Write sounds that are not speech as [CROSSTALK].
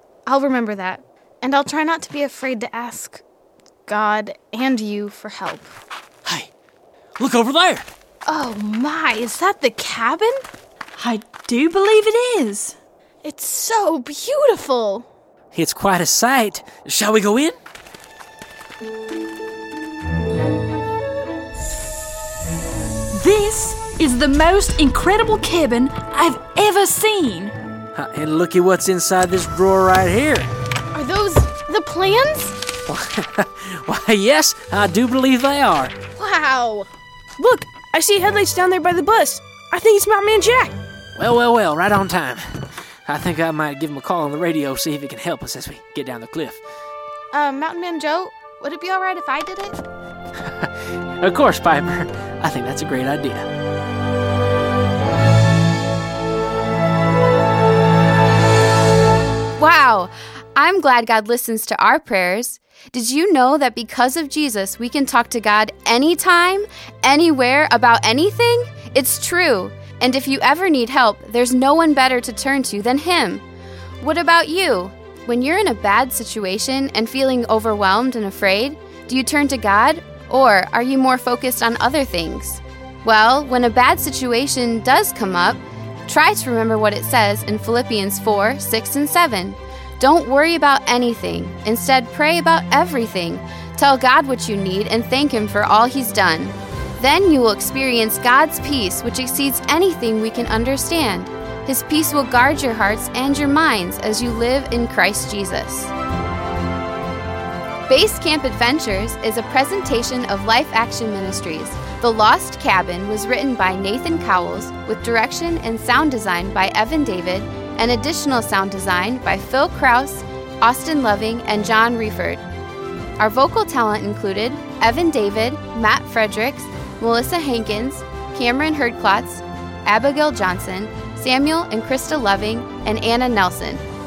I'll remember that. And I'll try not to be afraid to ask God and you for help. Look over there! Oh my, is that the cabin? I do believe it is. It's so beautiful. It's quite a sight. Shall we go in? This is the most incredible cabin I've ever seen. Uh, and looky what's inside this drawer right here. [LAUGHS] Are those the plans? Why, yes, I do believe they are. Wow. Look, I see headlights down there by the bus. I think it's Mountain Man Jack. Well, well, well, right on time. I think I might give him a call on the radio, see if he can help us as we get down the cliff. Uh, Mountain Man Joe, would it be all right if I did it? Of course, Piper. [LAUGHS] I think that's a great idea. Wow! I'm glad God listens to our prayers. Did you know that because of Jesus, we can talk to God anytime, anywhere, about anything? It's true. And if you ever need help, there's no one better to turn to than Him. What about you? When you're in a bad situation and feeling overwhelmed and afraid, do you turn to God or are you more focused on other things? Well, when a bad situation does come up, try to remember what it says in Philippians 4 6 and 7. Don't worry about anything, instead, pray about everything. Tell God what you need and thank Him for all He's done. Then you will experience God's peace, which exceeds anything we can understand. His peace will guard your hearts and your minds as you live in Christ Jesus. Base Camp Adventures is a presentation of Life Action Ministries. The Lost Cabin was written by Nathan Cowles with direction and sound design by Evan David and additional sound design by Phil Kraus, Austin Loving, and John Reeford. Our vocal talent included Evan David, Matt Fredericks, Melissa Hankins, Cameron Herdklotz, Abigail Johnson, Samuel and Krista Loving, and Anna Nelson.